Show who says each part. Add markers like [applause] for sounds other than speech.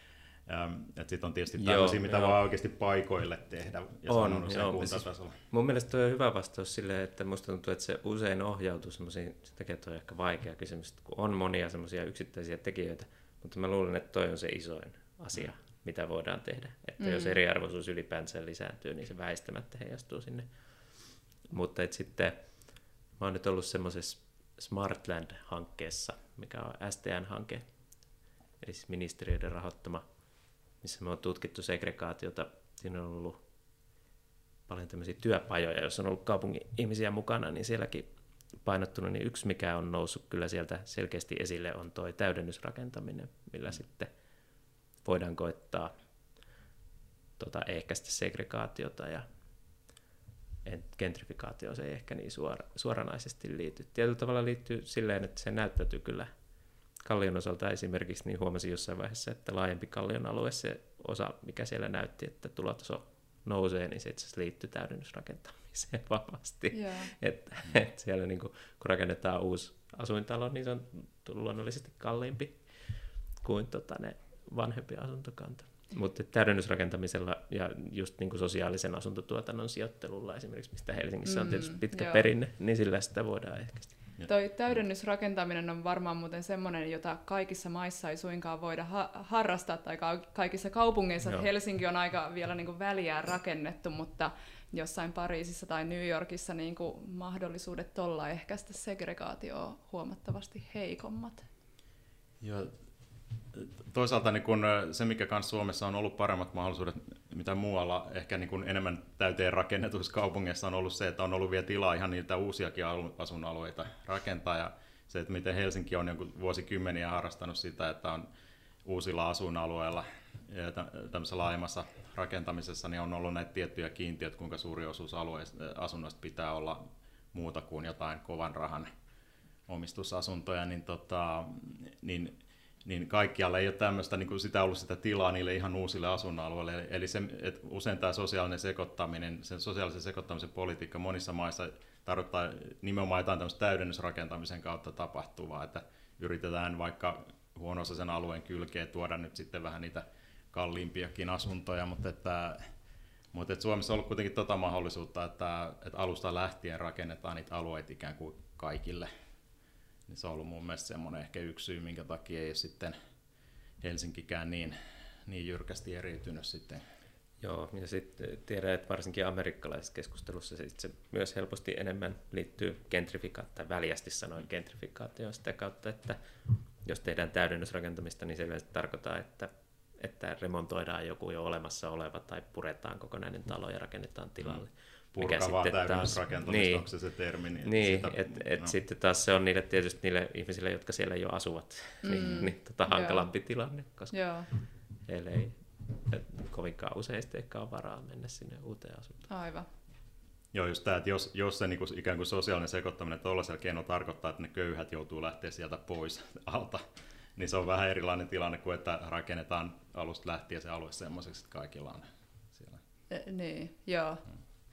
Speaker 1: että sitten on tietysti tämmöisiä, mitä joo. voi oikeasti paikoille tehdä, ja on, se joo, siis
Speaker 2: mun mielestä toi on hyvä vastaus silleen, että musta tuntuu, että se usein ohjautuu semmoisiin, se tekee toi ehkä vaikea kysymys, kun on monia semmoisia yksittäisiä tekijöitä, mutta mä luulen, että toi on se isoin asia, mm. mitä voidaan tehdä. Että mm. jos eriarvoisuus ylipäänsä lisääntyy, niin se väistämättä heijastuu sinne. Mutta et sitten mä oon nyt ollut semmoisessa Smartland-hankkeessa, mikä on STN-hanke, eli siis ministeriöiden rahoittama, missä me on tutkittu segregaatiota. Siinä on ollut paljon tämmöisiä työpajoja, jos on ollut kaupungin ihmisiä mukana, niin sielläkin painottunut, niin yksi mikä on noussut kyllä sieltä selkeästi esille on tuo täydennysrakentaminen, millä mm. sitten voidaan koittaa tota, ehkäistä segregaatiota ja gentrifikaatio se ei ehkä niin suora, suoranaisesti liity. Tietyllä tavalla liittyy silleen, että se näyttäytyy kyllä kallion osalta esimerkiksi, niin huomasin jossain vaiheessa, että laajempi kallion alue, se osa, mikä siellä näytti, että tulotaso nousee, niin se itse asiassa liittyy täydennysrakentamiseen [laughs] vahvasti. Yeah. Että et siellä niin kun, kun rakennetaan uusi asuintalo, niin se on luonnollisesti kalliimpi kuin tota, ne vanhempi asuntokanta. Mutta täydennysrakentamisella ja just niin kuin sosiaalisen asuntotuotannon sijoittelulla esimerkiksi, mistä Helsingissä on tietysti mm, pitkä joo. perinne, niin sillä sitä voidaan ehkäistä.
Speaker 3: Toi täydennysrakentaminen on varmaan muuten semmoinen, jota kaikissa maissa ei suinkaan voida ha- harrastaa, tai ka- kaikissa kaupungeissa. Joo. Helsinki on aika vielä niin kuin väliään rakennettu, mutta jossain Pariisissa tai New Yorkissa niin kuin mahdollisuudet tuolla ehkäistä segregaatio huomattavasti heikommat.
Speaker 1: Joo, toisaalta niin kun se, mikä kanssa Suomessa on ollut paremmat mahdollisuudet, mitä muualla ehkä niin kun enemmän täyteen rakennetuissa kaupungeissa on ollut se, että on ollut vielä tilaa ihan niitä uusiakin asuinalueita rakentaa. Ja se, että miten Helsinki on jonkun vuosikymmeniä harrastanut sitä, että on uusilla asuinalueilla ja tämmöisessä laajemmassa rakentamisessa niin on ollut näitä tiettyjä kiintiöitä, kuinka suuri osuus asunnoista pitää olla muuta kuin jotain kovan rahan omistusasuntoja, niin, tota, niin niin kaikkialla ei ole tämmöistä, niin kuin sitä ollut sitä tilaa niille ihan uusille asuinalueille. Eli se, että usein tämä sosiaalinen sekoittaminen, sen sosiaalisen sekoittamisen politiikka monissa maissa tarkoittaa nimenomaan jotain tämmöistä täydennysrakentamisen kautta tapahtuvaa, että yritetään vaikka huono sen alueen kylkeen tuoda nyt sitten vähän niitä kalliimpiakin asuntoja, mutta että, mutta että Suomessa on ollut kuitenkin tota mahdollisuutta, että, että alusta lähtien rakennetaan niitä alueita ikään kuin kaikille niin se on ollut mun mielestä semmoinen ehkä yksi syy, minkä takia ei sitten Helsinkikään niin, niin jyrkästi eriytynyt sitten.
Speaker 2: Joo, ja sitten tiedän, että varsinkin amerikkalaisessa keskustelussa se, se myös helposti enemmän liittyy gentrifikaatioon, tai väljästi sanoin gentrifikaatioon sitä kautta, että jos tehdään täydennysrakentamista, niin se yleensä tarkoittaa, että, että remontoidaan joku jo olemassa oleva tai puretaan kokonainen talo ja rakennetaan tilalle. Mm
Speaker 1: purkavaa täydennysrakentamista, niin, onko se se termi?
Speaker 2: Niin, niin että et, et no. sitten taas se on niille tietysti niille ihmisille, jotka siellä jo asuvat, mm. niin, niin tota, hankalampi Joo. tilanne, koska Joo. heille ei et, kovinkaan usein ehkä ole varaa mennä sinne uuteen asuntoon.
Speaker 3: Aivan.
Speaker 1: Joo, just tämä, että jos, jos se niin kuin, ikään kuin sosiaalinen sekoittaminen tuollaisella keinoilla tarkoittaa, että ne köyhät joutuu lähteä sieltä pois [laughs] alta, niin se on vähän erilainen tilanne kuin että rakennetaan alusta lähtien se alue semmoiseksi, että kaikilla on siellä.
Speaker 3: E, niin, joo. Hmm.